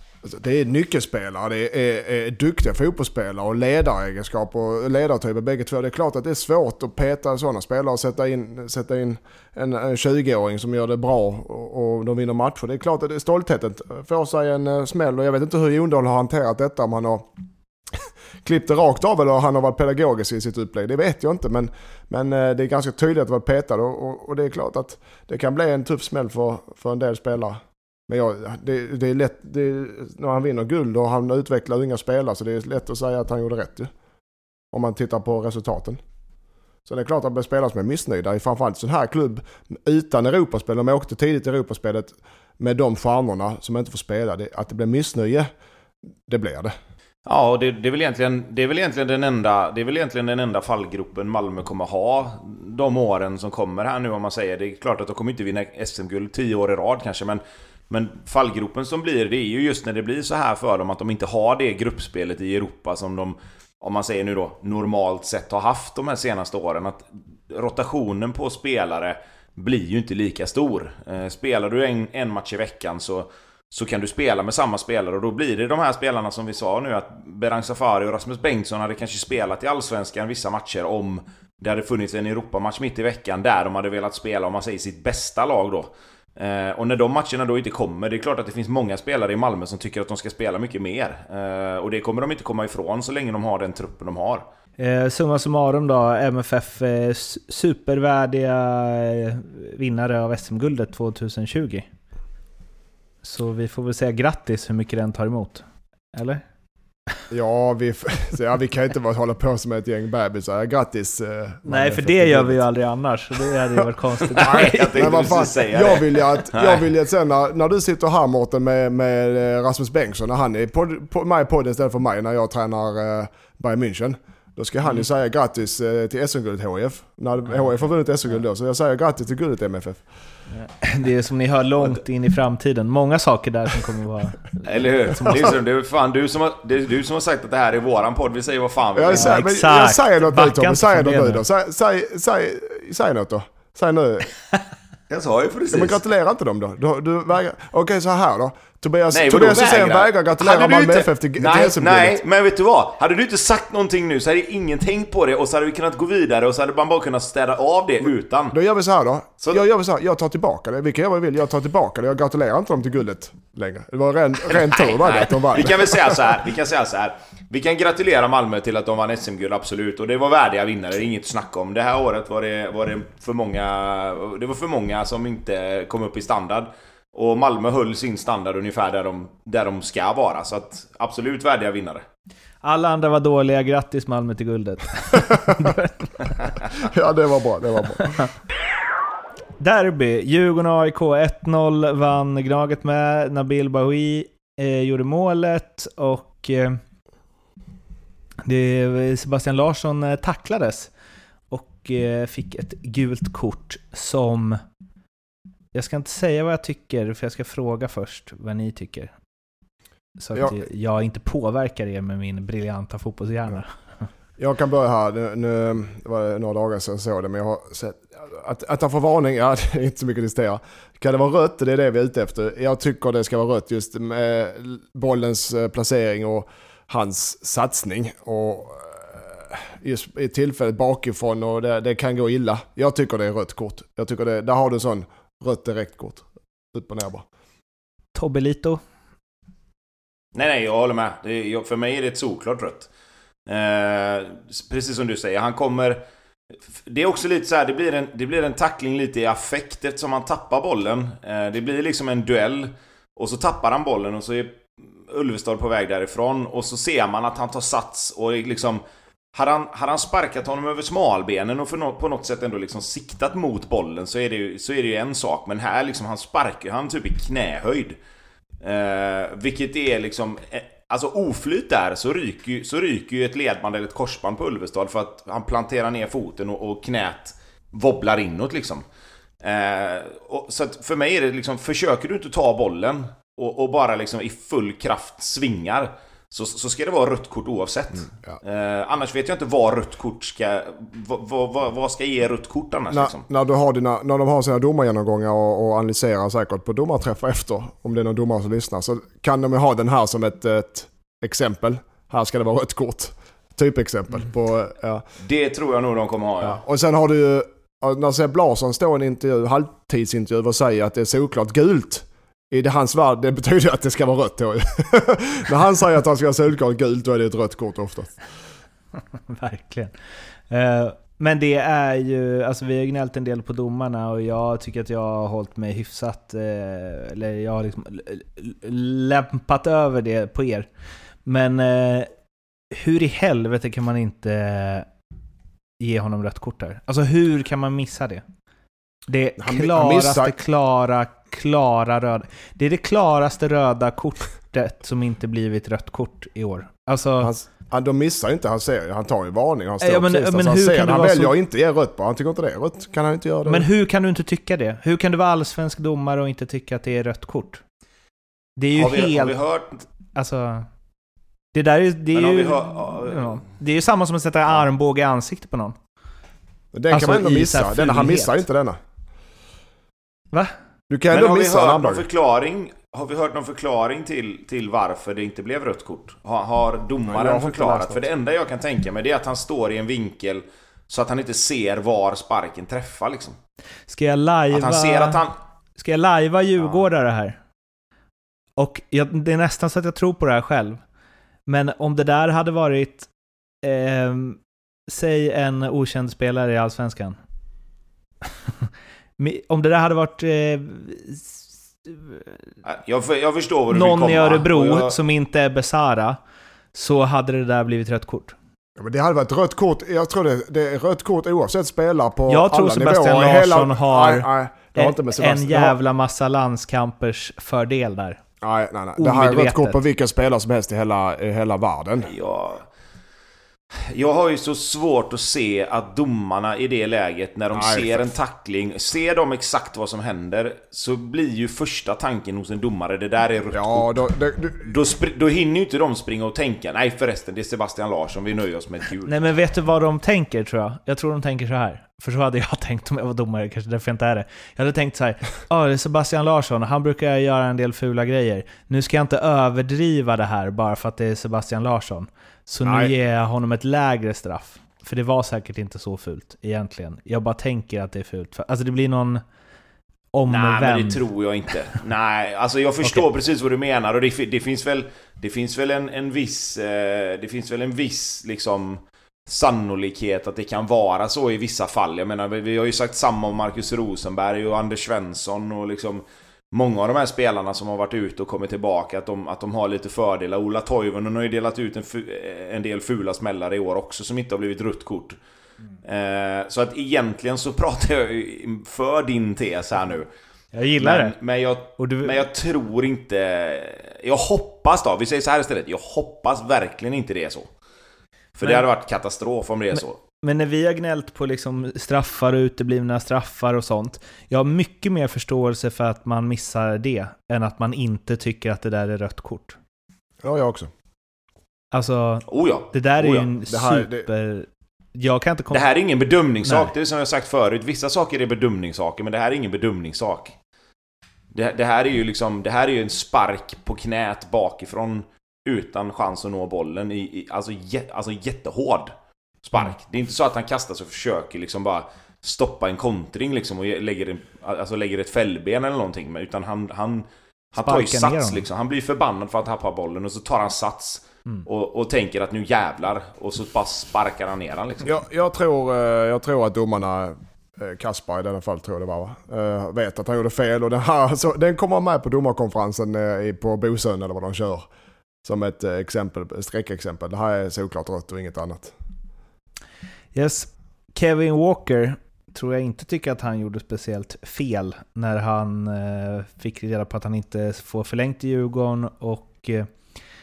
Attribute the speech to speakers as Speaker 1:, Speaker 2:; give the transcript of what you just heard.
Speaker 1: Alltså, det är nyckelspelare, det är, är, duktiga fotbollsspelare och ledaregenskaper och ledartyper bägge två. Det är klart att det är svårt att peta sådana spelare och sätta in, sätta in en, en 20-åring som gör det bra och, och de vinner matcher. Det är klart att det är stoltheten får sig en uh, smäll och jag vet inte hur Jondal har hanterat detta om han har klippt det rakt av eller han har varit pedagogisk i sitt upplägg. Det vet jag inte men, men uh, det är ganska tydligt att vara petad och, och, och, det är klart att det kan bli en tuff smäll för, för en del spelare. Men jag, det, det, är lätt, det, när han vinner guld och han utvecklar unga spelare så det är lätt att säga att han gjorde rätt ju. Om man tittar på resultaten. Så det är klart att det blir spelare som är missnöjda. Framförallt sån här klubb utan Europaspel. De åkte tidigt i Europaspelet med de stjärnorna som inte får spela. Det, att det blir missnöje, det blir det.
Speaker 2: Ja, och det, det, är väl egentligen, det är väl egentligen den enda, det är väl egentligen den enda fallgruppen Malmö kommer ha de åren som kommer här nu om man säger. Det är klart att de kommer inte vinna SM-guld tio år i rad kanske, men men fallgropen som blir, det är ju just när det blir så här för dem att de inte har det gruppspelet i Europa som de, om man säger nu då, normalt sett har haft de här senaste åren. Att rotationen på spelare blir ju inte lika stor. Eh, spelar du en, en match i veckan så, så kan du spela med samma spelare och då blir det de här spelarna som vi sa nu att Berang Safari och Rasmus Bengtsson hade kanske spelat i Allsvenskan vissa matcher om det hade funnits en Europamatch mitt i veckan där de hade velat spela, om man säger sitt bästa lag då. Eh, och när de matcherna då inte kommer, det är klart att det finns många spelare i Malmö som tycker att de ska spela mycket mer. Eh, och det kommer de inte komma ifrån så länge de har den truppen de har.
Speaker 3: Eh, summa summarum då, MFF eh, supervärdiga eh, vinnare av SM-guldet 2020. Så vi får väl säga grattis hur mycket den tar emot. Eller?
Speaker 1: Ja vi, ja, vi kan inte bara hålla på som ett gäng bebisar. Grattis! Eh,
Speaker 3: Nej, för det gör vi ju aldrig annars. det hade ju varit konstigt.
Speaker 1: Nej, men vad fan, jag vill ju att, jag vill ju att sen när, när du sitter här Mårten med, med eh, Rasmus Bengtsson, när han är på, på, med i podden istället för mig när jag tränar eh, Bayern München. Då ska han ju mm. säga grattis eh, till SM-guldet HIF. När HIF har vunnit SM-guld då. Så jag säger grattis till guldet MFF.
Speaker 3: Det är som ni hör långt in i framtiden. Många saker där som kommer vara...
Speaker 2: Eller hur? Det är, det är fan du som, har, det är du som har sagt att det här är våran podd. Vi säger vad fan vi
Speaker 1: vill. Jag, säger, ja, jag säger något nu Tobbe. Säg något nu då. Säg, säg, säg, säg något då. Säg nu.
Speaker 2: Jag sa ju precis.
Speaker 1: Ja, men gratulera inte dem då. Du, du Okej, okay, så här då. Tobias,
Speaker 2: Nej,
Speaker 1: Tobias Hysén
Speaker 2: vägrar?
Speaker 1: gratulera Malmö
Speaker 2: inte-
Speaker 1: FF till,
Speaker 2: nej, nej, men vet du vad? Hade du inte sagt någonting nu så hade ingen tänkt på det och så hade vi kunnat gå vidare och så hade man bara kunnat städa av det utan.
Speaker 1: Då gör vi så här då.
Speaker 2: Så-
Speaker 1: Jag gör vi så här, jag tar tillbaka det. Vi kan göra vad vi vill, jag tar tillbaka det. Jag gratulerar inte dem till guldet längre. Det var ren, ren tur var det att de vann.
Speaker 2: Vi kan väl säga så här, vi kan säga så här. Vi kan gratulera Malmö till att de vann SM-guld, absolut. Och det var värdiga vinnare, det är inget att snacka om. Det här året var det, var det för många... Det var för många som inte kom upp i standard. Och Malmö höll sin standard ungefär där de, där de ska vara. Så att absolut värdiga vinnare.
Speaker 3: Alla andra var dåliga, grattis Malmö till guldet.
Speaker 1: Ja, det var bra. Det var bra.
Speaker 3: Derby, Djurgården-AIK 1-0 vann Gnaget med. Nabil Bahoui eh, gjorde målet och eh, det, Sebastian Larsson eh, tacklades och eh, fick ett gult kort som... Jag ska inte säga vad jag tycker, för jag ska fråga först vad ni tycker. Så att
Speaker 1: Ja.
Speaker 3: jag, jag inte påverkar er med min briljanta fotbollshjärna.
Speaker 1: Jag kan börja här. Nu, nu det var några dagar sedan jag såg det, men jag har sett att, att han får varning, ja det är inte så mycket att diskutera. Kan det vara rött? Det är det vi är ute efter. Jag tycker det ska vara rött just med bollens eh, placering och hans satsning. Och eh, just i tillfället bakifrån och det, det kan gå illa. Jag tycker det är rött kort. Jag tycker det, där har du en sån rött direktkort. Upp och ner bara.
Speaker 3: Tobelito.
Speaker 2: Nej, nej, jag håller med. Det är, för mig är det ett solklart rött. Eh, precis som du säger, han kommer... Det är också lite så här, det blir en, det blir en tackling lite i affekt eftersom han tappar bollen. Eh, det blir liksom en duell. Och så tappar han bollen och så är Ulvestad på väg därifrån. Och så ser man att han tar sats och är liksom... Hade han, hade han sparkat honom över smalbenen och för på något sätt ändå liksom siktat mot bollen så är det ju, så är det ju en sak. Men här liksom, han sparkar han typ i knähöjd. Eh, vilket är liksom... Eh, alltså oflyt där så ryker, ju- så ryker ju ett ledband eller ett korsband på Ulvestad för att han planterar ner foten och, och knät wobblar inåt liksom. Eh, och, så att för mig är det liksom, försöker du inte ta bollen och, och bara liksom i full kraft svingar så, så ska det vara rött kort oavsett.
Speaker 1: ja.
Speaker 2: eh, annars vet jag inte vad rött kort ska... Vad, vad, vad, ska ge rött kort annars
Speaker 1: När,
Speaker 2: liksom?
Speaker 1: när, du har dina, när de har sina domargenomgångar och, och analyserar säkert på domarträffar efter, om det är någon domare som lyssnar, så kan de ju ha den här som ett, ett exempel. Här ska det vara rött kort. Typexempel. På, ja.
Speaker 2: Det tror jag nog de kommer ha, ja.
Speaker 1: Ja. Och sen har du ju, när Sepp Larsson står i en intervju, halvtidsintervju och säger att det är solklart gult. I det hans värld, det betyder att det ska vara rött då. när han säger att han ska vara solklart gult, då är det ett rött kort oftast.
Speaker 3: Verkligen. Eh, Men det är ju, alltså vi har gnällt en del på domarna och jag tycker att jag har hållit mig hyfsat, eh, eller jag har liksom lämpat över det på er. Men eh, hur i helvete kan man inte ge honom rött kort där? Alltså hur kan man missa det? Det
Speaker 1: Han- han
Speaker 3: klaraste,
Speaker 1: missar-
Speaker 3: klara, klara röda. Det är det klaraste röda kortet som inte blivit rött kort i år. Alltså,
Speaker 1: Han, han, de missar ju inte, han ser han tar ju varning. Han står
Speaker 3: Ja, men-
Speaker 1: precis
Speaker 3: men
Speaker 1: han
Speaker 3: hur
Speaker 1: ser, han väljer
Speaker 3: så-
Speaker 1: att inte ge rött bara. Han tycker inte det är rött. Kan han inte göra det?
Speaker 3: Men hur kan du inte tycka det? Hur kan du vara allsvensk domare och inte tycka att det är rött kort? Det är ju
Speaker 2: Har vi, har
Speaker 3: helt...
Speaker 2: vi hört...
Speaker 3: Alltså... Det där är, det är
Speaker 2: Men har
Speaker 3: ju...
Speaker 2: ja,
Speaker 3: ja, det är ju samma som att sätta armbåge i ansiktet på någon.
Speaker 1: Den
Speaker 3: alltså
Speaker 1: kan man ändå
Speaker 3: i
Speaker 1: missa. Denna, han missar inte denna.
Speaker 3: Va?
Speaker 1: Du kan ändå missa en armbåge.
Speaker 2: förklaring? Har vi hört någon förklaring till, till varför det inte blev rött kort? Har, har domaren
Speaker 1: har
Speaker 2: förklarat? För det enda jag kan tänka mig det är att han står i en vinkel så att han inte ser var sparken träffar liksom.
Speaker 3: Ska jag lajva...
Speaker 2: Att han ser att han...
Speaker 3: Ska jag lajva djurgårdare här? Och jag, det är nästan så att jag tror på det här själv. Men om det där hade varit... ehm, säg en okänd spelare i Allsvenskan. Om det där hade varit... Eh,
Speaker 2: Jag, för- jag förstår vad du
Speaker 3: någon i Örebro
Speaker 2: jag,
Speaker 3: som inte är Besara, så hade det där blivit rött kort.
Speaker 1: Ja, men det hade varit rött kort. Jag tror det, det är rött kort oavsett spelare på
Speaker 3: Jag tror
Speaker 1: alla
Speaker 3: Sebastian
Speaker 1: nivåer.
Speaker 3: Larsson har
Speaker 1: Nej, nej.
Speaker 3: En,
Speaker 1: Sebastian.
Speaker 3: en jävla massa landskampers fördel där.
Speaker 1: Nej, nej, nej. Det här är rött
Speaker 3: Omedvetet.
Speaker 1: kort på vilken spelare som helst i hela, i hela världen.
Speaker 2: jag, jag har ju så svårt att se att domarna i det läget, när de
Speaker 1: Nej,
Speaker 2: ser en tackling, ser de exakt vad som händer, så blir ju första tanken hos en domare, det där är rött
Speaker 1: Ja, då, det, du,
Speaker 2: Då, då hinner ju inte de springa och tänka Nej förresten, det är Sebastian Larsson, vi nöjer oss med ett gult.
Speaker 3: Nej men vet du vad de tänker tror jag? Jag tror de tänker så här. För så hade jag tänkt om jag var domare, kanske därför jag inte är det. Jag hade tänkt så här, ja det är Sebastian Larsson, han brukar göra en del fula grejer. Nu ska jag inte överdriva det här bara för att det är Sebastian Larsson. Så nu
Speaker 1: Nej.
Speaker 3: ger jag honom ett lägre straff. För det var säkert inte så fult egentligen. Jag bara tänker att det är fult. Alltså det blir någon omvänd...
Speaker 2: Nej, men det tror jag inte. Nej, alltså jag förstår
Speaker 3: Okej.
Speaker 2: precis vad du menar och det, det finns väl... Det finns väl en, en viss... Eh, det finns väl en viss liksom sannolikhet att det kan vara så i vissa fall. Jag menar, vi, har ju sagt samma om Marcus Rosenberg och Anders Svensson och liksom... Många av de här spelarna som har varit ute och kommit tillbaka, att de, att de har lite fördelar. Ola Toivonen har ju delat ut en, en del fula smällar i år också som inte har blivit rött kort. Eh, så att egentligen så pratar jag för din tes här nu.
Speaker 3: Jag gillar
Speaker 2: Men,
Speaker 3: det.
Speaker 2: men, jag,
Speaker 3: du-
Speaker 2: men jag tror inte... Jag hoppas då, vi säger så här istället. Jag hoppas verkligen inte det är så. För
Speaker 3: Men-
Speaker 2: det hade varit katastrof om det är så.
Speaker 3: Men när vi har gnällt på liksom straffar och uteblivna straffar och sånt, jag har mycket mer förståelse för att man missar det, än att man inte tycker att det där är rött kort.
Speaker 1: Ja, jag också.
Speaker 3: Alltså,
Speaker 2: Oh ja.
Speaker 3: det där är
Speaker 2: Oh
Speaker 3: ju
Speaker 2: ja.
Speaker 3: en
Speaker 1: Det här- det-
Speaker 3: super... Jag kan inte komma...
Speaker 2: Det här är ingen bedömningssak,
Speaker 3: Nej.
Speaker 2: det är som jag sagt förut. Vissa saker är bedömningssaker, men det här är ingen bedömningssak. Det, det här är ju liksom, det här är ju en spark på knät bakifrån utan chans att nå bollen i, i alltså, jä, alltså jättehård spark. Det är inte så att han kastar sig och försöker liksom bara stoppa en kontring liksom och ge- lägger, en, alltså lägger ett fällben eller någonting. Utan han, han, han tar ju sats liksom. Han blir förbannad för att tappa bollen och så tar han sats.
Speaker 3: Mm.
Speaker 2: Och, och tänker att nu jävlar. Och så bara sparkar han ner han liksom.
Speaker 1: Jag, jag, tror, eh, jag tror att domarna, eh, Kaspar i denna fall tror jag det var, va? Eh, vet att han gjorde fel. Och den, här, så, den kommer med på domarkonferensen på Bosön eller vad de kör. Som ett eh, exempel, ett. Det här är såklart rött och inget annat.
Speaker 3: Yes. Kevin Walker tror jag inte tycker att han gjorde speciellt fel när han eh, fick reda på att han inte får förlängt i Djurgården och eh,